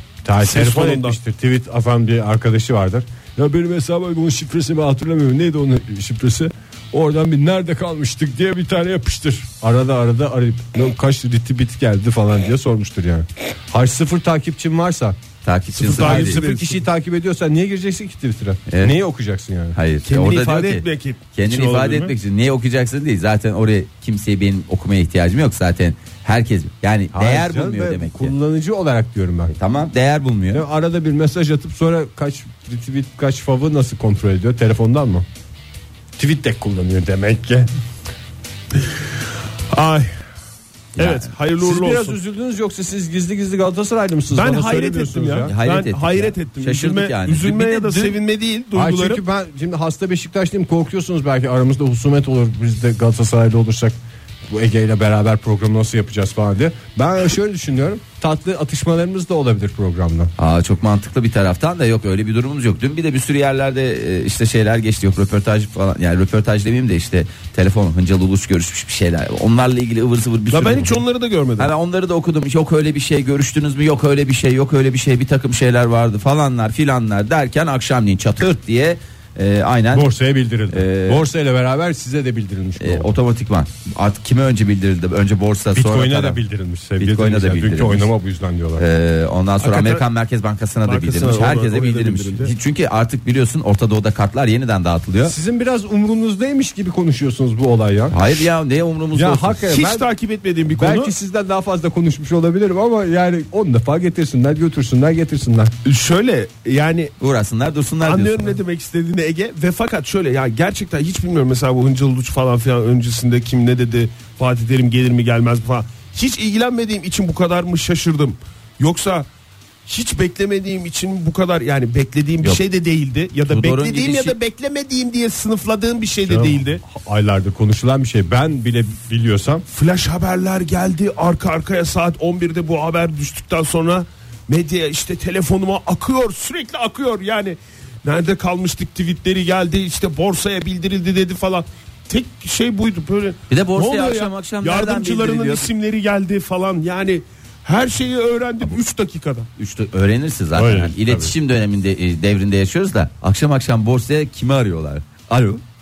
Ta Ses telefon sonunda. etmiştir. Tweet atan bir arkadaşı vardır. Ya benim hesabım bunun şifresi ben hatırlamıyorum. Neydi onun şifresi? Oradan bir nerede kalmıştık diye bir tane yapıştır. Arada arada arayıp "Lan kaç retweet geldi falan diye sormuştur yani. Hayır sıfır takipçin varsa Takipçisi Sıfır var takip- değil. sıfır kişiyi takip ediyorsan niye gireceksin ki Twitter'a? Evet. Neyi okuyacaksın yani? Hayır. Ya Kendini orada ifade diyor ki, etmek için kendini olabilir ifade mi? etmek için niye okuyacaksın değil. Zaten oraya kimseye benim okumaya ihtiyacım yok zaten. Herkes yani Hayır değer canım, bulmuyor ben demek ki. Kullanıcı olarak diyorum ben. Tamam değer bulmuyor. Ya arada bir mesaj atıp sonra kaç retweet kaç favı nasıl kontrol ediyor? Telefondan mı? Tweet de kullanıyor demek ki. Ay. Evet, hayırlı Siz uğurlu biraz olsun. üzüldünüz yoksa siz gizli gizli Galatasaraylı mısınız? Ben Bana hayret ettim söylemiyorsunuz ya. ya. Hayret ben ettik hayret ya. ettim. Şaşırdık üzülme, yani. üzülme Bir de ya da dün- sevinme değil Hayır, duygularım. çünkü ben şimdi hasta Beşiktaşlıyım korkuyorsunuz belki aramızda husumet olur biz de Galatasaraylı olursak bu Ege ile beraber programı nasıl yapacağız falan diye. Ben şöyle düşünüyorum tatlı atışmalarımız da olabilir programda. Aa, çok mantıklı bir taraftan da yok öyle bir durumumuz yok. Dün bir de bir sürü yerlerde e, işte şeyler geçti yok röportaj falan yani röportaj demeyeyim de işte telefon hıncalı uluç görüşmüş bir şeyler. Onlarla ilgili ıvır zıvır bir La sürü. ben hiç onları da görmedim. Ha, ben onları da okudum. Yok öyle bir şey görüştünüz mü? Yok öyle bir şey. Yok öyle bir şey. Bir takım şeyler vardı falanlar filanlar derken akşamleyin çatırt diye e, aynen Borsaya bildirildi. Ee, Borsa ile beraber size de bildirilmiş. bu. e, otomatikman. Artık kime önce bildirildi? Önce borsa sonra Bitcoin'e taraf. de bildirilmiş sevgili Bitcoin'e de dinleyiciler. Dünkü bildirilmiş. oynama bu yüzden diyorlar. Ee, ondan sonra Hakikaten- Amerikan Merkez Bankası'na da Bankası'na bildirilmiş. da, Herkese orada- oraya da bildirilmiş. bildirildi. Çünkü artık biliyorsun Orta Doğu'da kartlar yeniden dağıtılıyor. Sizin biraz umrunuzdaymış gibi konuşuyorsunuz bu olay ya. Hayır ya ne umurumuzda Ya olsun. hak- hiç ben- takip etmediğim bir konu. Belki sizden daha fazla konuşmuş olabilirim ama yani 10 defa getirsinler götürsünler getirsinler. Şöyle yani Uğrasınlar dursunlar Anlıyorum diyorsun. ne demek istediğini Ege ve fakat şöyle ya gerçekten hiç bilmiyorum mesela bu Hıncal Uluç falan filan öncesinde kim ne dedi Fatih Terim gelir mi gelmez mi falan. Hiç ilgilenmediğim için bu kadar mı şaşırdım yoksa hiç beklemediğim için bu kadar yani beklediğim bir Yok. şey de değildi ya da Tudor'un beklediğim ya gidişi- da beklemediğim diye sınıfladığım bir şey de değildi. Aylardır konuşulan bir şey. Ben bile biliyorsam Flash haberler geldi arka arkaya saat 11'de bu haber düştükten sonra medya işte telefonuma akıyor sürekli akıyor yani nerede kalmıştık tweetleri geldi işte borsaya bildirildi dedi falan tek şey buydu böyle Bir de borsaya Ne oluyor akşam akşam nereden yardımcılarının bildiriliyor? isimleri geldi falan yani Her şeyi öğrendim 3 dakikada. Üçlü öğrenirsin zaten. Öyle, Yani iletişim döneminde e, devrinde yaşıyoruz da akşam akşam borsaya kimi arıyorlar? Alo.